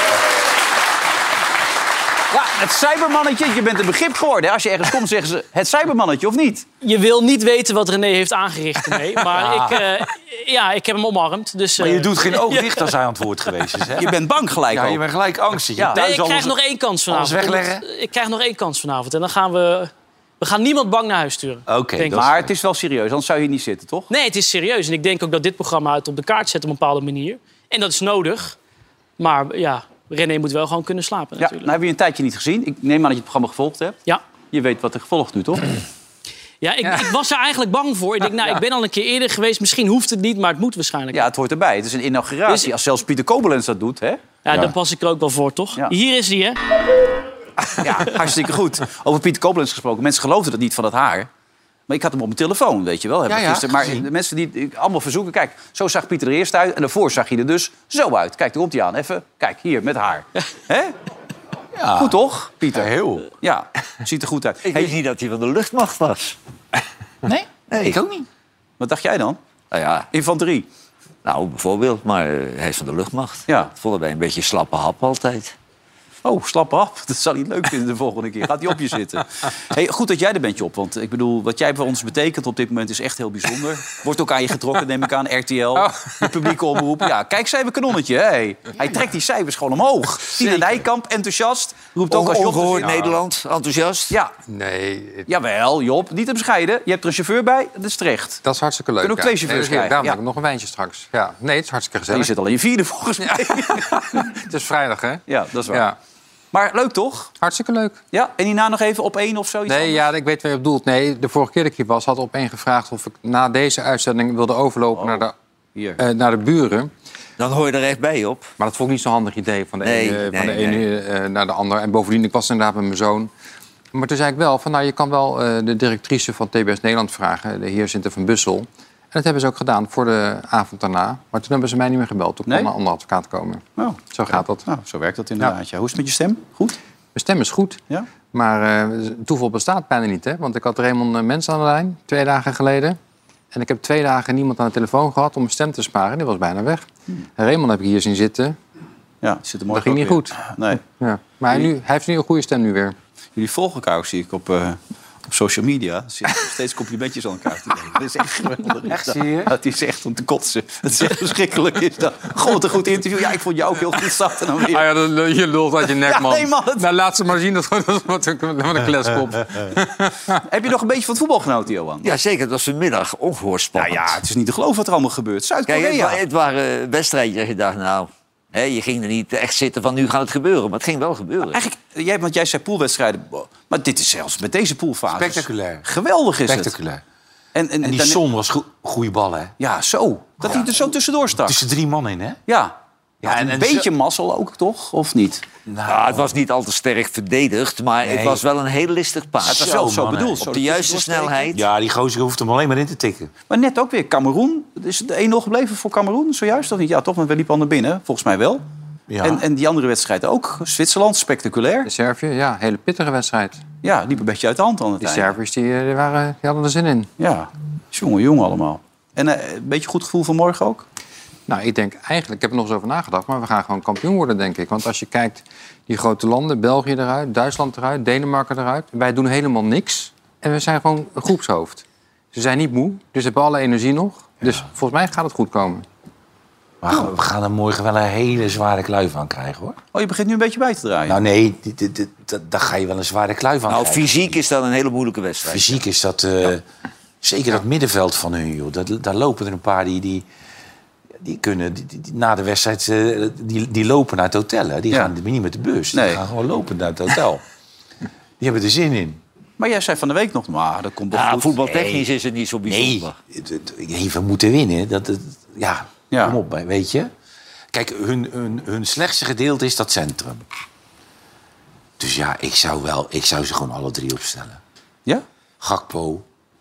Ja, het cybermannetje. Je bent een begrip geworden. Als je ergens komt, zeggen ze het cybermannetje, of niet? Je wil niet weten wat René heeft aangericht ermee. Maar ik, eh, ja, ik heb hem omarmd. Dus, Maar je eh, doet geen oog dicht als hij aan het woord geweest is, hè? Je bent bang gelijk Ja, ook. je bent gelijk angstig. Ja. Nee, ik alles- krijg nog één kans vanavond. alles wegleggen? Ik krijg nog één kans vanavond. En dan gaan we... We gaan niemand bang naar huis sturen. Oké. Maar het is wel serieus, anders zou je hier niet zitten, toch? Nee, het is serieus. En ik denk ook dat dit programma het op de kaart zet op een bepaalde manier. En dat is nodig. Maar ja, René moet wel gewoon kunnen slapen Ja, nou natuurlijk. hebben we je een tijdje niet gezien. Ik neem aan dat je het programma gevolgd hebt. Ja. Je weet wat er gevolgd nu, toch? Ja, ik, ik was er eigenlijk bang voor. Ik denk, nou, ik ben al een keer eerder geweest. Misschien hoeft het niet, maar het moet waarschijnlijk. Ja, het hoort erbij. Het is een inauguratie. Dus- Als zelfs Pieter Kobelens dat doet, hè? Ja, dan pas ik er ook wel voor, toch? Hier is hij, hè? Ja, hartstikke goed. Over Pieter Koblenz gesproken. Mensen geloofden dat niet van dat haar. Maar ik had hem op mijn telefoon, weet je wel. Heb Ja, ik ja, gisteren. Maar gezien. de mensen die ik allemaal verzoeken... Kijk, zo zag Pieter er eerst uit. En daarvoor zag hij er dus zo uit. Kijk, daar komt hij aan. Even, kijk, hier, met haar. Hè? Ja. Goed toch, Pieter? Ja, heel. Ja, ziet er goed uit. Ik Hey, wist niet dat hij van de luchtmacht was. Nee? Nee. Ik ook niet. wat dacht jij dan? Nou ja, Infanterie. nou bijvoorbeeld, maar eh, hij is van de luchtmacht. Ja. Dat vonden wij een beetje slappe hap altijd. Oh, slap af. Dat zal hij leuk vinden de volgende keer. Gaat hij op je zitten. Hey, goed dat jij er bent, Job. Want ik bedoel, wat jij voor ons betekent op dit moment is echt heel bijzonder. Wordt ook aan je getrokken, neem ik aan. RTL, de publieke omroep. Ja, kijk, cijfer kanonnetje. Hey. Hij trekt die cijfers gewoon omhoog. Nijkamp, enthousiast. Roept ook als Job... er Ongehoord. Nederland, enthousiast. Ja, Nee, het- jawel, Job. Niet te bescheiden. Je hebt er een chauffeur bij. Dat is terecht. dat is hartstikke leuk. Kunnen ook twee chauffeurs Nee, krijgen, Daarom ja. heb ik nog een wijntje straks. Ja. Nee, het is hartstikke Je gezellig. zit al in je vierde volgens mij. Het is vrijdag, hè? Ja, dat is waar. Maar leuk toch? Hartstikke leuk. Ja, en hierna nog even op één of zoiets Nee, anders? ja, ik weet waar je op doelt. Nee, de vorige keer dat ik hier was, had op één gevraagd... of ik na deze uitzending wilde overlopen Oh. naar, de, Hier. eh, naar de buren. Dan hoor je er echt bij op. Maar dat vond ik niet zo'n handig idee van de Nee, ene, nee, van de nee. ene eh, naar de ander. En bovendien, ik was inderdaad met mijn zoon. Maar toen zei ik wel van, nou, je kan wel eh, de directrice van TBS Nederland vragen... de heer Sinter van Bussel. En dat hebben ze ook gedaan voor de avond daarna. Maar toen hebben ze mij niet meer gebeld. Toen Nee? kon een andere advocaat komen. Oh. Zo gaat dat. Nou, zo werkt dat inderdaad. Ja. Hoe is het met je stem? Goed? Mijn stem is goed. Ja? Maar eh, toeval bestaat bijna niet, hè? Want ik had Raymond eh, Mens aan de lijn, twee dagen geleden. En ik heb twee dagen niemand aan de telefoon gehad om mijn stem te sparen. Die was bijna weg. En Raymond heb ik hier zien zitten. Ja, zit er mooi Dat ging niet goed. Nee. Ja. Maar hij, nu, hij heeft nu een goede stem nu weer. Jullie volgen elkaar ook, zie ik, op, eh, op social media. Zitten steeds complimentjes aan elkaar te geven. Dat is echt geweldig. Echt, zie je? Ja, het is echt om te kotsen. Het is echt verschrikkelijk. Is dat. God, wat een goed interview. Ja, ik vond jou ook heel goed starten. Dan weer. Ah ja, dan- je lult uit je nek, Ja, man. nee, man, het- Nou, laat ze maar zien. Dat, dat is wat een, kleskop. Heb je nog een beetje van het voetbal genoten, Johan? Ja, zeker. Het was vanmiddag ongehoord Nou spannend. ja, het is niet te geloven wat er allemaal gebeurt. Kijk, het, Zuid-Korea. het waren wedstrijdjes dat je dacht, nou... Je ging er niet echt zitten van nu gaat het gebeuren. Maar het ging wel gebeuren. Eigenlijk, jij, want jij zei poolwedstrijden. Maar dit is zelfs met deze poolfase. Spectaculair. Geweldig is het. Spectaculair. En, en, En die dan- zon was go goede bal, hè? Ja, zo. Dat hij er zo tussendoor stak. Tussen drie man in, hè? Ja. Ja, en en- een en beetje mazzel ook, toch? Of niet? Nou, Ja, het was niet al te sterk verdedigd, maar het was wel een heel listig paas. Het was Zo, zo mannen. bedoeld. Op zo de juiste snelheid. Ja, die gozer hoeft hem alleen maar in te tikken. Maar net ook weer Cameroen. Is het 1-0 gebleven voor Cameroen zojuist? Of niet? Ja, toch? Want we liepen al naar binnen. Volgens mij wel. Ja. En, en die andere wedstrijd ook. Zwitserland, spectaculair. Servië, ja, hele pittige wedstrijd. Ja, liep een beetje uit de hand aan het Die einde. Serviërs die, eh, die, waren, die hadden er zin in. Ja, jongen, jongen allemaal. En eh, een beetje goed gevoel voor morgen ook? Nou, ik denk eigenlijk, ik heb er nog eens over nagedacht... maar we gaan gewoon kampioen worden, denk ik. Want als je kijkt, die grote landen, België eruit, Duitsland eruit... Denemarken eruit, wij doen helemaal niks. En we zijn gewoon een groepshoofd. Ze zijn niet moe, dus ze hebben alle energie nog. Dus volgens mij gaat het goed komen. Maar we gaan er morgen wel een hele zware kluif aan krijgen, hoor. Oh, je begint nu een beetje bij te draaien. Nou nee, dit- dit- dit- dat- daar ga je wel een zware kluif aan Nou, krijgen. fysiek is dat een hele moeilijke wedstrijd. Fysiek is dat... eh, Zeker dat middenveld van hun, joh. Dat, daar lopen er een paar die... die die kunnen die, die- die- na de wedstrijd eh, die, die lopen naar het hotel. Hè. Die Ja. gaan niet met de bus. Nee. Die gaan gewoon lopen naar het hotel. die hebben er zin in. Maar jij zei van de week nog, maar dat komt wel Ja, goed. voetbaltechnisch is het niet zo Nee, bijzonder. het- even moeten winnen. Dat, het, ja, Ja. kom op, weet je. Kijk, hun, hun, hun slechtste gedeelte is dat centrum. Dus ja, ik zou, wel, ik zou ze gewoon alle drie opstellen. Ja? Gakpo,